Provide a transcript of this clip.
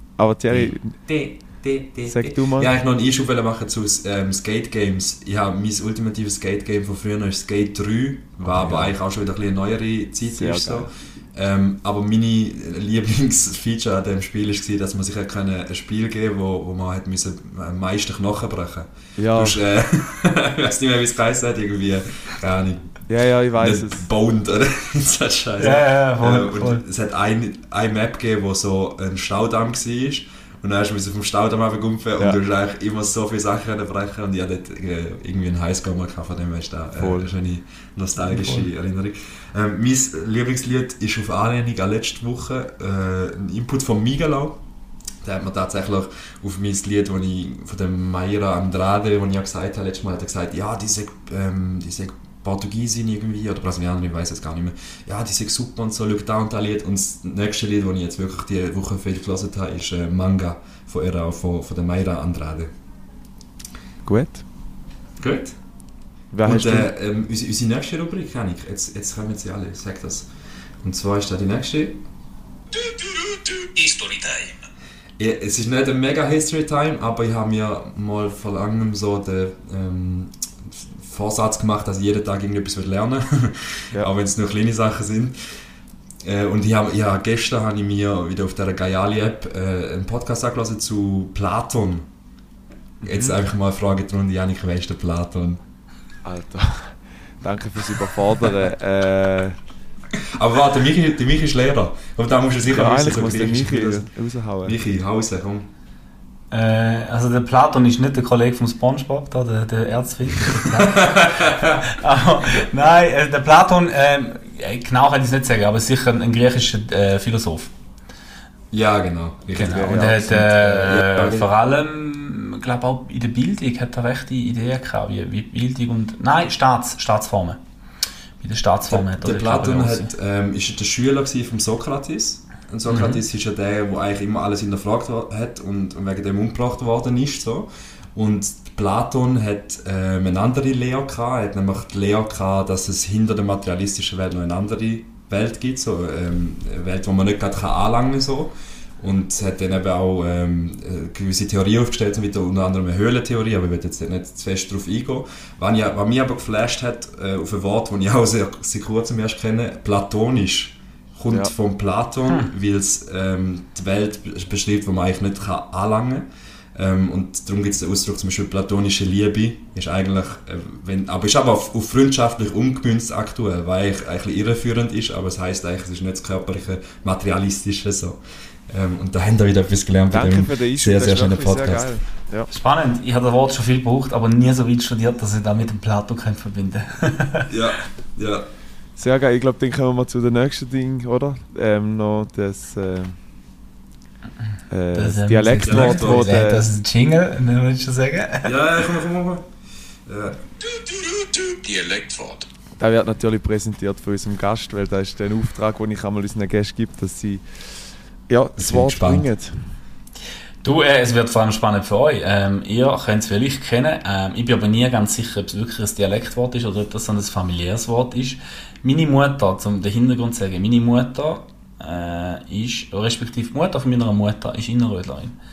Aber Thierry, D, D, D, Sag du mal. Ja, ich noch einen Einschub machen zu ähm, Skate Games. Ich habe mein ultimatives Skate Game von früher ist Skate 3, war aber eigentlich auch schon wieder ein bisschen eine neuere Zeit Sehr ist so. geil. Ähm, aber meine Lieblingsfeature an dem Spiel war, dass man sich hat können ein Spiel geben wo, wo man hat müssen am meisten Knochen brechen ja, Du hast, äh, ich weiß nicht mehr, wie es geheißen hat, irgendwie, keine Ahnung, ja, ja, ich weiß nicht es. boned oder so ein Scheiß. Ja, ja, voll, Äh, voll. es hat ein, eine Map gegeben, wo so ein Staudamm war. Und dann hast du vom Staudamm runtergumpfen Ja. und du hast eigentlich immer so viele Sachen können brechen und ich hatte dort äh, irgendwie einen Highscore gehabt, von dem her ist da äh, Voll. eine schöne nostalgische Erinnerung. Ähm, mein Lieblingslied ist auf Anlehnung an letzte Woche äh, ein Input von Migalo. Der hat mir tatsächlich auf mein Lied, ich von dem Mayra Andrade, das ich ja gesagt habe, letztes Mal hat er gesagt, ja, diese, ähm, diese Portugiesin irgendwie, oder Brasilianerin, ich weiß es gar nicht mehr. Ja, die sind super und so, schau da und da Lied. Und das nächste Lied, das ich jetzt wirklich diese Woche viel gelesen habe, ist äh, Manga von ihr, auch von, von der Mayra Andrade. Gut. Gut. Wer und äh, ähm, unsere, unsere nächste Rubrik, Janik, jetzt, jetzt kommen sie alle, sag das. Und zwar ist da die nächste. History Time. Ja, es ist nicht ein mega History Time, aber ich habe mir mal vor langem so den ähm, Vorsatz gemacht, dass ich jeden Tag irgendetwas lernen will. Ja. auch wenn es nur kleine Sachen sind. Äh, und ich habe, ja, gestern habe ich mir wieder auf der Gayali-App äh, einen Podcast angelassen zu Platon. Jetzt einfach mal eine Frage drin, Janik, wer ist der Platon? Alter. Danke fürs Überfordern. äh, Aber warte, der Michi, der Michi ist Lehrer. Und da musst du sicher ja, wissen, so muss der griechisch, Michi raushauen. Michi, Hause, komm. Äh, also der Platon ist nicht der Kollege vom Spongebob, da, der, der Erzfilm. aber nein, äh, der Platon, ähm, äh, genau kann ich es nicht sagen, aber sicher ein, ein griechischer äh, Philosoph. Ja, genau. Genau. Ja, Und ja, er hat äh, Ja, vor allem, ich glaube auch in der Bildung hat er rechte Ideen gehabt, wie, wie Bildung und, nein, Staats, Staatsformen. Bei den Staatsformen hat er Der Platon hat, ähm, ist der Schüler von Sokrates. Und Sokrates ist ja der, der eigentlich immer alles hinterfragt hat und, und wegen dem umgebracht worden ist. So. Und Platon hat ähm, eine andere Lehre gehabt. Er hat nämlich die Lehre gehabt, dass es hinter der materialistischen Welt noch eine andere Welt gibt. So, ähm, eine Welt, die man nicht gerade kann anlangen kann. So. Und hat dann eben auch ähm, äh, gewisse Theorien aufgestellt, so wie der- unter anderem eine Höhlentheorie, aber ich will jetzt nicht zu fest darauf eingehen. Was, ich, was mich aber geflasht hat, äh, auf ein Wort, das ich auch sehr, sehr kurz erst kenne, platonisch, kommt Ja. von Platon, weil es ähm, die Welt beschreibt, die man eigentlich nicht kann anlangen kann. Ähm, und darum gibt es den Ausdruck zum Beispiel platonische Liebe, ist eigentlich, äh, wenn, aber ist aber auf, auf freundschaftlich umgemünzt aktuell, weil eigentlich ein bisschen irreführend ist, aber es heisst eigentlich, es ist nicht das körperliche, materialistische so. Ähm, und da haben wir wieder etwas gelernt bei Danke dem für den sehr, das sehr ist schönen sehr Podcast. geil. Ja. Spannend, ich habe das Wort schon viel gebraucht, aber nie so weit studiert, dass ich das mit dem Plato kann verbinden Ja, ja. Sehr geil, ich glaube, dann kommen wir zu dem nächsten Ding, oder? Ähm, noch das, äh, äh, das ähm, Dialektwort, das, wo das, der, das ist ein Jingle, ne, würdest du sagen? Ja, ja, komm, komm, komm. Ja. Dialektwort. der wird natürlich präsentiert von unserem Gast, weil das ist der Auftrag, den ich einmal unseren Gästen gebe, dass sie ja, das Wort gespannt. bringen. Du, äh, es wird vor allem spannend für euch. Ähm, ihr könnt es vielleicht kennen. Ähm, ich bin aber nie ganz sicher, ob es wirklich ein Dialektwort ist oder ob das ein familiäres Wort ist. Meine Mutter, um den Hintergrund zu sagen, meine Mutter äh, ist, respektive Mutter von meiner Mutter ist Innerrödlerin.